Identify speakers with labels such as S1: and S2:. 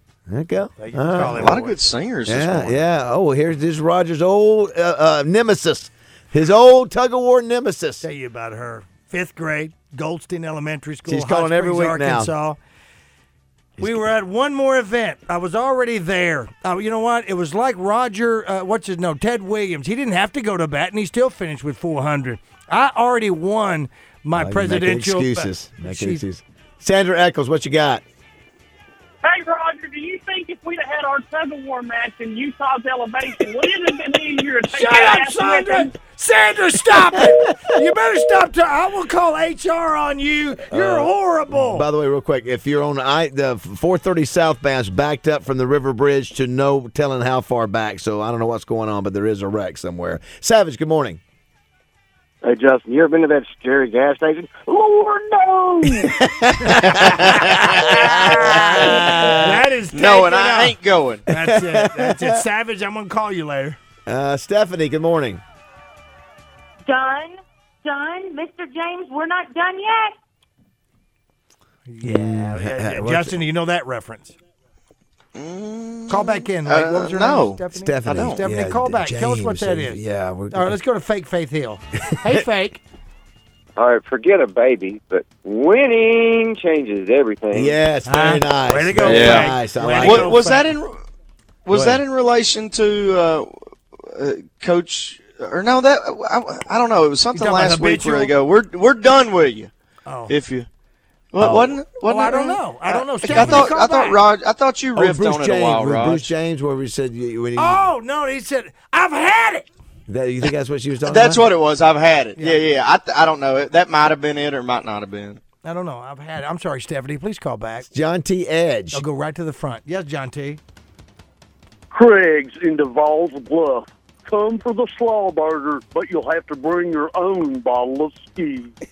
S1: There you go.
S2: Thank you
S1: All
S2: for
S1: right.
S3: A
S2: calling,
S3: lot of
S2: boy.
S3: good singers. this
S1: Yeah,
S3: morning.
S1: yeah. Oh, well, here's this Rogers' old uh, uh, nemesis, his old tug of war nemesis.
S2: Tell you about her. Fifth grade, Goldstein Elementary School.
S1: She's
S2: Hot
S1: calling every
S2: Springs,
S1: week now.
S2: Arkansas. We were at one more event. I was already there. Uh, you know what? It was like Roger, uh, what's his name, Ted Williams. He didn't have to go to bat, and he still finished with 400. I already won my
S1: Making
S2: presidential.
S1: excuses.
S2: but
S1: Making
S2: she-
S1: excuses. Sandra Eccles, what you got?
S4: Hey, Roger, do you think if we'd have had our tug of war match in Utah's elevation, would it have been easier to take
S2: Shut
S4: that
S2: up,
S4: ass
S2: Sandra!
S4: whooping?
S2: Sandra, stop it! you better stop. T- I will call HR on you.
S1: Oh.
S2: You're horrible.
S1: By the way, real quick, if you're on I, the 430 southbound's backed up from the River Bridge to no telling how far back, so I don't know what's going on, but there is a wreck somewhere. Savage, good morning.
S5: Hey, Justin, you ever been to that scary gas station? Lord, no!
S2: that is
S3: Uh, No, and
S2: taken out.
S3: I ain't going.
S2: That's it. That's it. Savage, I'm gonna call you later.
S1: Uh, Stephanie, good morning.
S6: Done done, Mr. James. We're not done yet.
S2: Yeah. yeah, yeah.
S1: What's
S2: Justin, do you know that reference? Call back in. Right? What was your
S1: Uh, no.
S2: name? Stephanie.
S1: Stephanie. I don't.
S2: Stephanie,
S1: Yeah,
S2: call back. Tell us what
S1: James,
S2: that
S1: uh,
S2: is.
S1: yeah, we're-
S2: All right, let's go to Fake Faith Hill. hey, Fake.
S7: All right, forget a baby, but winning changes everything.
S1: Yes, very nice.
S7: Way to go,
S1: very
S7: Frank.
S1: nice. I
S7: Way to
S1: like
S7: go,
S1: it.
S7: Frank.
S3: was that in was
S1: Go ahead.
S3: that in relation to uh, uh, coach or no that I, I don't know it was something
S2: talking about
S3: last week where they
S2: habitual?
S3: go we're we're done with you
S2: Oh.
S3: if you what,
S1: Oh.
S3: wasn't,
S2: Well,
S3: wasn't
S2: I
S3: that
S2: don't
S3: right?
S2: know. I don't know.
S3: I
S2: Stephanie,
S3: thought
S2: call
S3: I thought
S2: back.
S3: Rod I thought you
S1: Oh,
S3: riffed
S1: Bruce
S3: on it
S1: James,
S3: a while
S1: with
S3: Rod
S1: Bruce James, where we said you, when he,
S2: Oh, no. He said, I've had it.
S1: that, you think that's what she was talking
S3: that's
S1: about?
S3: what it was I've had it yeah yeah, I, th- I don't know it that might have been it or might not have been
S2: I don't know. I've had it. I'm sorry, Stephanie. Please call back.
S1: John T. Edge.
S2: I'll go right to the front. Yes, John T.
S8: Craig's in Duval's Bluff. Come for the slaw burger, but you'll have to bring your own bottle of ski.